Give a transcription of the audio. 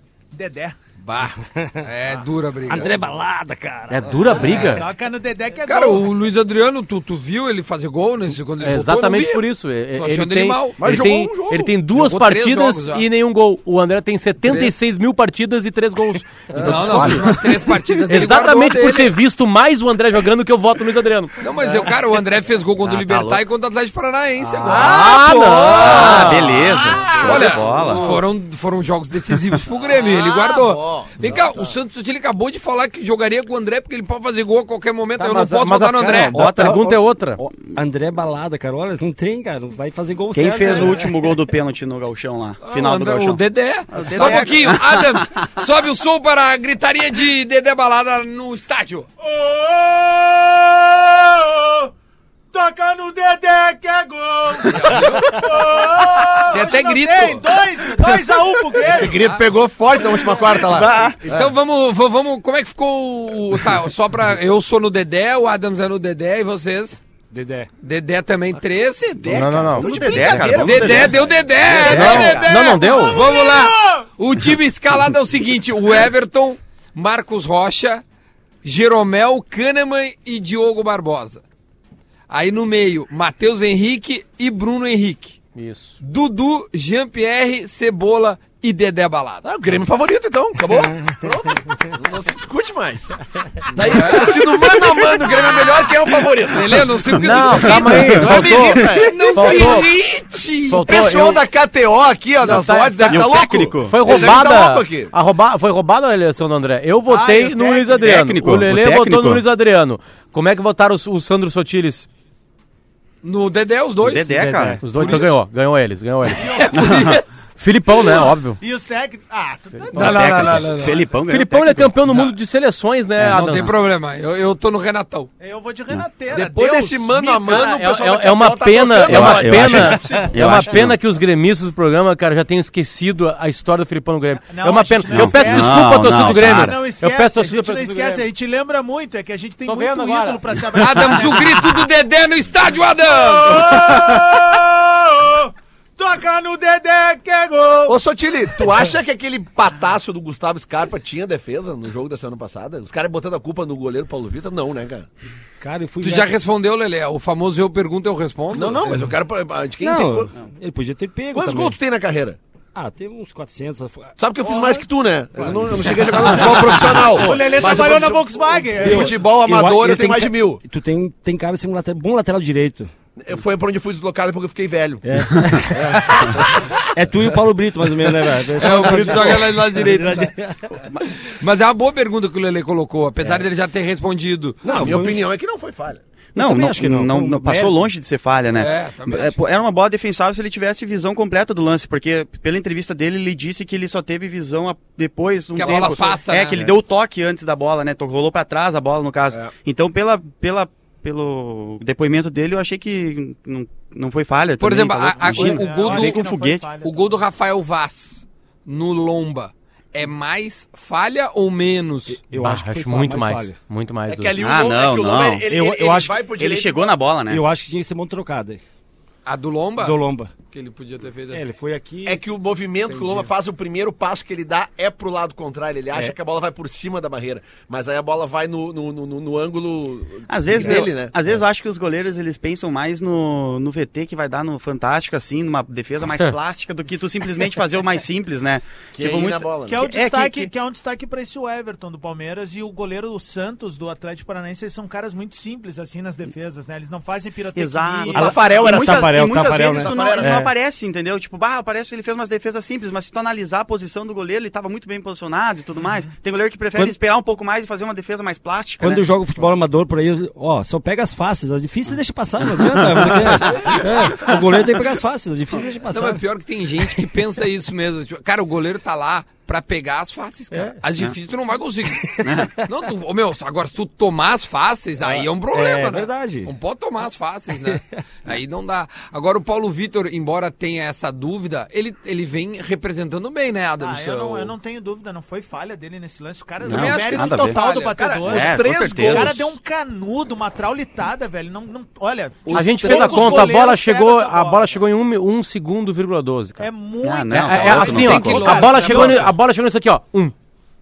Dedé. Bah, é dura a briga. André Balada, cara. É dura a briga. Toca no Dedé que é Cara, gol. o Luiz Adriano, tu, tu viu ele fazer gol nesse quando ele É exatamente por isso. É- Tô é- Ele achando ele tem, mal. Mas ele, jogou tem, um jogo. ele tem duas Jogou três partidas jogos já. e nenhum gol. O André tem 76 mil partidas e três gols. Então, Não, tu não, escolhe. não, as três partidas ele Exatamente guardou por ter visto mais o André jogando que eu voto no Luiz Adriano. dele. Não, mas eu, cara, o André fez gol contra Ah, tá o Libertar louco. e contra o Atlético Paranaense agora. Ah, Ah, não! beleza. Show de Olha, bola. Foram, foram jogos decisivos pro Grêmio, Ah, ele guardou. Vem cá, o Santos ele acabou de falar que jogaria com o André porque ele pode fazer gol a qualquer momento, eu não posso votar no André. Ó, Tá, a pergunta é outra. André Balada, cara. Olha, não tem, cara. Vai fazer gol Quem certo, fez o né? último gol do pênalti no Galchão lá? Final do Ah, André- Galchão. o Dedé. Só um pouquinho, Adams, sobe o som para a gritaria de Dedé Balada no estádio. Toca no Dedé que é gol. Tem até grito. Tem dois, dois a um pro Grêmio. grito pegou forte na última quarta lá. Então vamos, va- vamos, como é que ficou o... Tá, só pra... Eu sou no Dedé, o Adams é no Dedé e vocês? Dedé. Dedé também três. Não, não, não. Vamos de Dedé, cara. É Vamos de Dedé, deu Dedé, deu Dedé. um Não, não deu? Vamos lá. O time escalado é o seguinte, o Everton, Marcos Rocha, Jeromel, Kahneman e Diogo Barbosa. Aí no meio, Matheus Henrique e Bruno Henrique. Isso. Dudu, Jean-Pierre, Cebola e Dedé Balada. Ah, o Grêmio favorito, então. Acabou. Pronto. Não se discute mais. Daí, se no mano a mano, o Grêmio é melhor, quem é o favorito? Beleza? Não é sei o que Não, calma aí. Faltou. Não Faltou. se irrite! O pessoal da KTO aqui, ó, das tá- odds, deve E tá o louco. técnico? Foi Eles devem tá louco roubada. aqui. A rouba, foi roubada a eleição do André. Eu votei Ah, e o no Luiz técnico? Adriano. Técnico, o o Lelê técnico. votou no Luiz Adriano. Como é que votaram os- o, Sandro Sotiles? No Dedé, os dois. Dedé, cara. Os dois, então ganhou. Ganhou eles, ganhou eles. Filipão, né? Óbvio. E os técnicos. Ah, tu tá Não, não, não, não, Felipão ganhou. Filipão ele é campeão do mundo de seleções, né, Não Adams? tem problema, eu, eu tô no Renatão. Eu vou de Renateira. Depois Deus desse mano a me- mano, o É, pessoal é- é uma tá pena, é Eu uma acho- eu pena, acho que é uma pena que os gremistas do programa, cara, já tenham esquecido a- a história do Filipão no Grêmio. Não, é uma a gente pena. não Eu peço esquece. desculpa à Não, torcida não, do Ah, Grêmio. cara. Não eu esquece, peço a torcida gente não do esquece, a Grêmio. gente lembra muito, é que a gente tem Tô muito vendo ídolo agora. pra se abraçar. Adams, o grito do Dedé no estádio, Adams! Ô, ô, Toca no Dedé que é gol. Ô, Sotile, tu acha que aquele pataço do Gustavo Scarpa tinha defesa no jogo da semana passada? Os caras botando a culpa no goleiro Paulo Vitor? Não, né, cara? Cara, eu fui. Tu já respondeu, Lelé, o famoso eu pergunto, eu respondo? Não, não, mas eu quero. pra- De quem tem... Não, qu- ele podia ter pego. Quantos também. gols tu tem na carreira? Ah, tem uns 400. Sabe que eu fiz mais que tu, né? Eu não, eu não cheguei a jogar no futebol profissional. O Lelê Mas trabalhou eu- na Volkswagen. Futebol amador, eu, tenho mais de ca- mil. Tu tem, tem cara de ser um lateral, bom lateral direito. Eu- Foi pra onde eu fui deslocado porque eu fiquei velho. É. é tu e o Paulo Brito, mais ou menos, né, velho? É, o Brito joga lá do lado direito. Mas é uma boa pergunta que o Lelê colocou, apesar dele já ter respondido. É. Não, minha foi- opinião é que não foi falha. Não, também não, acho que não. não- Foi um não- passou mérito. longe de ser falha, né? É, também É, pô, Era uma bola defensável se ele tivesse visão completa do lance, porque pela entrevista dele ele disse que ele só teve visão a- depois um Que a tempo. bola passa, é, né? que ele É. deu o toque antes da bola, né? To- Rolou pra trás a bola no caso. Então pela pela pelo depoimento dele eu achei que não, não foi falha. Por também, exemplo, tá louco? a- a- Imagina. o gol do- Vem com foguete. O gol do Rafael Vaz no Lomba é mais falha ou menos? Eu Bah, acho que foi Ah, muito mais mais, falha. muito mais. do- o Ah, Lomba- é não, que o Lomba, não. ele- Eu- eu acho por Ele chegou na bola, né? Eu acho que tinha que ser mão trocada. hein? A do Lomba? Do Lomba. Que ele podia ter feito. É, ele foi aqui. É que o movimento que o Lomba faz, o primeiro passo que ele dá é pro lado contrário. Ele acha que a bola vai por cima da barreira. Mas aí a bola vai no, no, no, no- no ângulo Às vezes, dele, eu, né? às vezes eu acho que os goleiros eles pensam mais no, no VT que vai dar no Fantástico, assim, numa defesa mais plástica do que tu simplesmente fazer o mais simples, né? Que é ir na bola. Que né? é, o que- é, destaque, que, que- é um destaque para esse Everton do Palmeiras e o goleiro Santos do Atlético Paranaense, eles são caras muito simples assim nas defesas, né? Eles não fazem pirotecnia. Não, Exato. Tafarel E era muitas- Tafarel, e muitas Tafarel, vezes né? tu não, Tafarel, eles não é. aparece, entendeu? Tipo, bah, parece que ele fez umas defesas simples, mas se tu analisar a posição do goleiro, ele tava muito bem posicionado e tudo mais. Tem goleiro que prefere Quando- esperar um pouco mais e fazer uma defesa mais plástica, Quando né? eu jogo futebol amador por aí, eu- ó, só pega as fáceis. As difíceis deixa passar, não adianta. porque- é, o goleiro tem que pegar as fáceis, as difíceis deixa Não, é passar. pior que tem gente que pensa isso mesmo. Tipo, cara, o goleiro tá lá, pra pegar as fáceis, É. cara. as difíceis tu não vai conseguir. não, tu, ô, meu, agora se tu tomar as Ah, fáceis, aí é um problema, É, né? verdade. Não pode tomar as fáceis, né? aí não dá. Agora o Paulo Vitor, embora tenha essa dúvida, ele, ele vem representando bem, né, Adam? Ah, eu, seu- não, eu não tenho dúvida, não foi falha dele nesse lance. O cara Não, o acho que mérito nada a ver. total do Falha, cara, batedor. é, com certeza. O cara deu um canudo, uma traulitada, velho. Não, não, olha, A os gente fez a poucos conta, a bola goleiros chegou, pegam essa a bola chegou em 1 um, um segundo, vírgula 12, cara. É muito. Ah, não, É, tá é louco, assim, não ó. tem como. A bola, chegou, no. ni- a bola chegou nisso aqui, ó. Um.